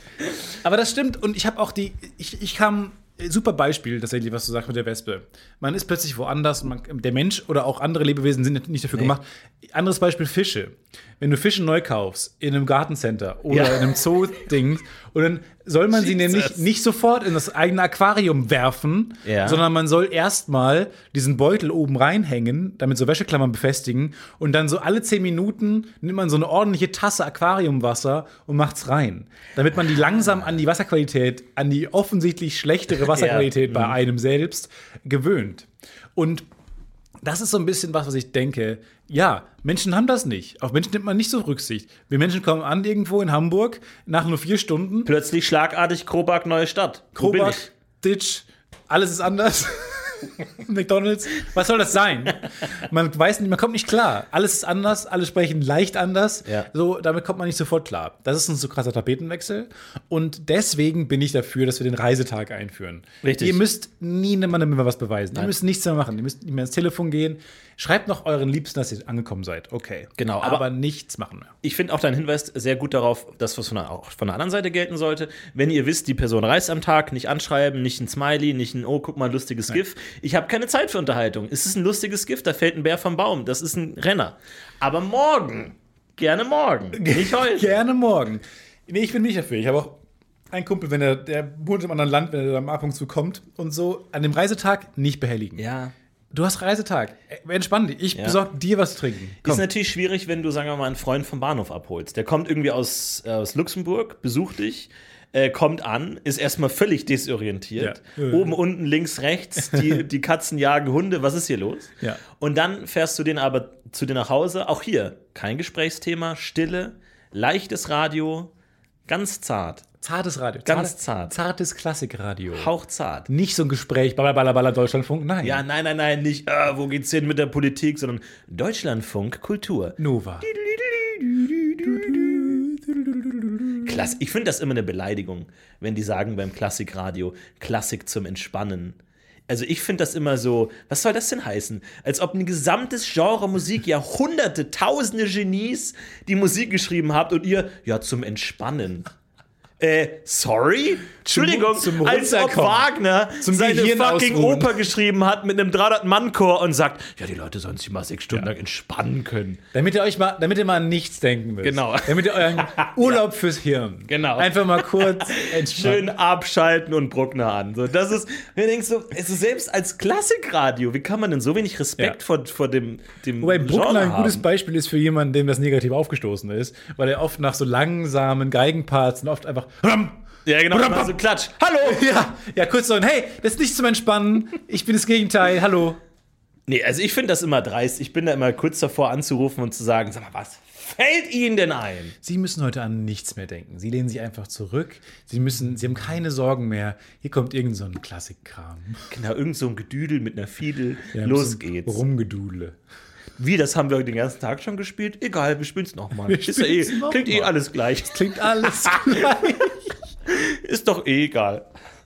Aber das stimmt und ich habe auch die, ich, ich kam, äh, super Beispiel tatsächlich, was du sagst mit der Wespe. Man ist plötzlich woanders, und man, der Mensch oder auch andere Lebewesen sind nicht dafür gemacht. Anderes Beispiel Fische. Wenn du Fische neu kaufst in einem Gartencenter oder Ja. in einem Zoo-Ding und dann soll man sie Jesus. nämlich nicht sofort in das eigene Aquarium werfen, Ja. sondern man soll erstmal diesen Beutel oben reinhängen, damit so Wäscheklammern befestigen und dann so alle 10 Minuten nimmt man so eine ordentliche Tasse Aquariumwasser und macht's rein, damit man die langsam an die Wasserqualität, an die offensichtlich schlechtere Wasserqualität bei einem selbst gewöhnt. Und das ist so ein bisschen was, was ich denke. Ja, Menschen haben das nicht. Auf Menschen nimmt man nicht so Rücksicht. Wir Menschen kommen an irgendwo in Hamburg nach nur vier Stunden Plötzlich schlagartig Krobak, neue Stadt. Wo bin Robert, ich? Ditch, alles ist anders. McDonalds, was soll das sein? Man weiß nicht, man kommt nicht klar. Alles ist anders, alle sprechen leicht anders. Ja. So, damit kommt man nicht sofort klar. Das ist ein so krasser Tapetenwechsel. Und deswegen bin ich dafür, dass wir den Reisetag einführen. Richtig. Ihr müsst nie niemandem mehr was beweisen. Ihr müsst nichts mehr machen. Ihr müsst nicht mehr ins Telefon gehen. Schreibt noch euren Liebsten, dass ihr angekommen seid. Okay. Genau, aber- Aber, nichts machen mehr. Ich finde auch deinen Hinweis sehr gut darauf, dass was von der, auch von der anderen Seite gelten sollte. Wenn ihr wisst, die Person reist am Tag, nicht anschreiben, nicht ein Smiley, nicht ein, oh, guck mal, lustiges GIF. Ich habe keine Zeit für Unterhaltung. Es ist ein lustiges GIF, da fällt ein Bär vom Baum. Das ist ein Renner. Aber morgen. Gerne morgen. Nicht heute. Gerne morgen. Nee, ich bin nicht dafür. Ich habe auch einen Kumpel, wenn er, der wohnt im anderen Land, wenn er da am Abend zukommt und so, an dem Reisetag nicht behelligen. Ja. Du hast Reisetag. Äh, Entspann dich. Ich Ja. besorge dir was zu trinken. Ist natürlich schwierig, wenn du, sagen wir mal, einen Freund vom Bahnhof abholst. Der kommt irgendwie aus, äh, aus Luxemburg, besucht dich, äh, kommt an, ist erstmal völlig desorientiert. Ja. Äh. Oben, unten, links, rechts, die, die Katzen jagen Hunde, was ist hier los? Ja. Und dann fährst du den aber zu dir nach Hause. Auch hier kein Gesprächsthema, Stille, leichtes Radio, ganz zart, Zartes Radio. Ganz zart. Zarte- Zartes Klassikradio. hauchzart. Nicht so ein Gespräch, baller, baller, baller, Deutschlandfunk. Nein. Ja, nein, nein, nein, nicht, äh, wo geht's hin mit der Politik, sondern Deutschlandfunk, Kultur. Nova. Klass ich finde das immer eine Beleidigung, wenn die sagen beim Klassikradio, Klassik zum Entspannen. Also ich finde das immer so, was soll das denn heißen? Als ob ein gesamtes Genre Musik, Jahrhunderte, tausende Genies die Musik geschrieben habt und ihr, ja, zum Entspannen. Äh, sorry? Entschuldigung, zum als ob Runterkommen. Wagner Zum seine Gehirn fucking ausruhen. Oper geschrieben hat mit einem 300-Mann-Chor und sagt, ja, die Leute sollen sich mal sechs Stunden lang entspannen können. Damit ihr euch mal, damit ihr mal an nichts denken müsst. Genau. Damit ihr euren Urlaub fürs Hirn. Genau. Einfach mal kurz entspannen. schön abschalten und Bruckner an. So, das ist, wenn du denkst, so, es ist selbst als Klassikradio, wie kann man denn so wenig Respekt Ja. vor, vor dem, dem Wobei Bruckner ein haben? gutes Beispiel ist für jemanden, dem das negativ aufgestoßen ist, weil er oft nach so langsamen Geigenparts und oft einfach Ja, genau, Bruder, mal so klatsch. Hallo! Ja, ja, kurz so ein Hey, das ist nicht zum Entspannen, ich bin das Gegenteil, hallo. Nee, also ich finde das immer dreist. Ich bin da immer kurz davor anzurufen und zu sagen, sag mal, was fällt Ihnen denn ein? Sie müssen heute an nichts mehr denken. Sie lehnen sich einfach zurück. Sie müssen, sie haben keine Sorgen mehr. Hier kommt irgend so ein Klassikkram. Genau, irgend so ein Gedüdel mit einer Fiedel. Ja, Los so ein geht's. Rumgedudle. Wie, das haben wir den ganzen Tag schon gespielt? Egal, wir spielen's nochmal. Ist ja eh, spielen's noch klingt eh mal. alles gleich. Klingt alles gleich. Ist doch eh egal.